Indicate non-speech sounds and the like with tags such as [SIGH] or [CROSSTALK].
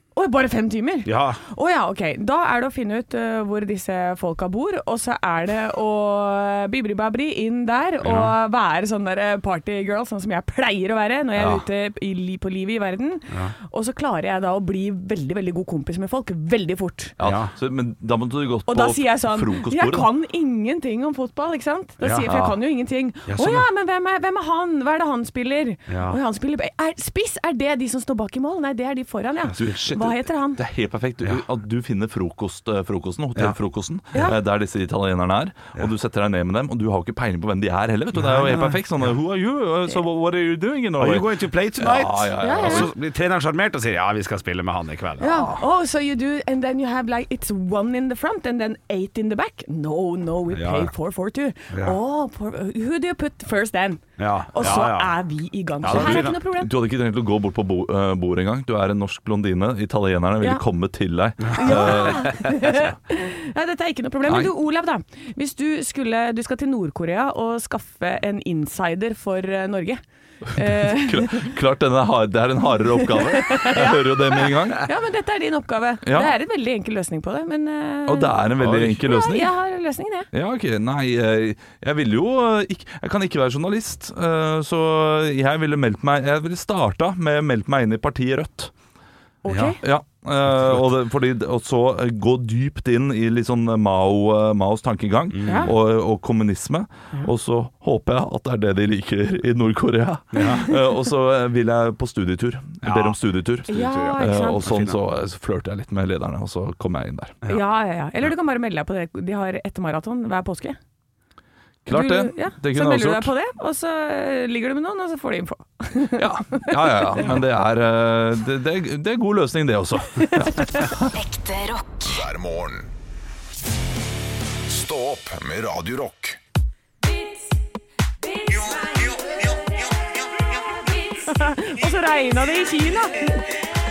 Å, bare fem timer? Ja. Å ja, ok. Da er det å finne ut uh, hvor disse folka bor, og så er det å bibri-babri inn der og være sånn der eh, partygirl, sånn som jeg pleier å være når jeg er ute i, på livet i verden. Og så klarer jeg da å bli veldig, veldig god kompis med folk veldig fort. Ja, Ja. Så, men da måtte du gått Og på da sier jeg sånn Jeg kan ingenting om fotball, ikke sant? Da Ja. sier, for jeg kan jo ingenting. Ja, Å sånn, ja, ja. men hvem er, hvem er han? Hva er det han spiller? Ja. Ja, han spiller er, Spiss, er det de som står bak i mål? Nei, det er de foran, ja. Shit, Hva heter han? Det er helt perfekt. Du, At du finner frokost, eh, frokosten, hotellfrokosten, Ja. eh, der disse italienerne er, og du setter deg ned med dem, og du har jo ikke peiling på hvem de er heller. Vet du. Det er jo helt perfekt. Sånn Who are you? Uh, So what are you doing in Are you going to play tonight? Ja, ja, ja. Og så blir treneren sjarmert og sier ja, vi skal spille med han i kveld. Ja. Oh, so you do, and then you have like it's one in the front and then eight in the back. No, no, we Ja. pay four, four, two. Ja. Oh, for, who do you put first then? Ja, Og så ja. er vi i gang. Ja, Så her er ikke noe problem. Du hadde ikke trengt å gå bort på bo, uh, bordet engang. Du er en norsk blondine. Italienerne ville Ja. komme til deg. [LAUGHS] Nei, dette er ikke noe problem. Men du, Olav, da. Hvis du skulle Du skal til Nord-Korea og skaffe en insider for eh, Norge. Eh, Klart denne er det er en hardere oppgave. [LAUGHS] Jeg hører jo det med en gang. ja, men dette er din oppgave. Ja. Det er en veldig enkel løsning på det, men eh, Og det er en veldig Oi. enkel løsning. Ja, jeg har løsningen, jeg. Ja, ok. Nei, jeg, jeg ville jo eh, ikke Jeg kan ikke være journalist, så jeg ville meldt meg Jeg ville starta med å melde meg inn i partiet Rødt. Ok? Ja. Ja, og, det, fordi, og så eh, gå dypt inn i litt sånn Mao, eh, Maos tankegang mm. og, og kommunisme. Og så håper jeg at det er det de liker i Nord-Korea. Eh, og så eh, vil jeg på studietur. Jeg Ja. ber om studietur. Ja, Eh, og sånn så, eh, så flørter jeg litt med lederne, og så kommer jeg inn der. Ja, ja, ja. Eller du kan bare melde deg på det. De har ettermaraton hver påske. Klart Du- det. Ja, Det så kunne jeg melder du deg på det, og så eh, ligger du med noen, og så får du info. [LAUGHS] Ja, ja, ja, ja. Men det er, eh, det, det, det er god løsning, det også. [LAUGHS] Ekte rock. hver morgen. Stå opp med Radiorock. [LAUGHS] Og så regna det i Kina!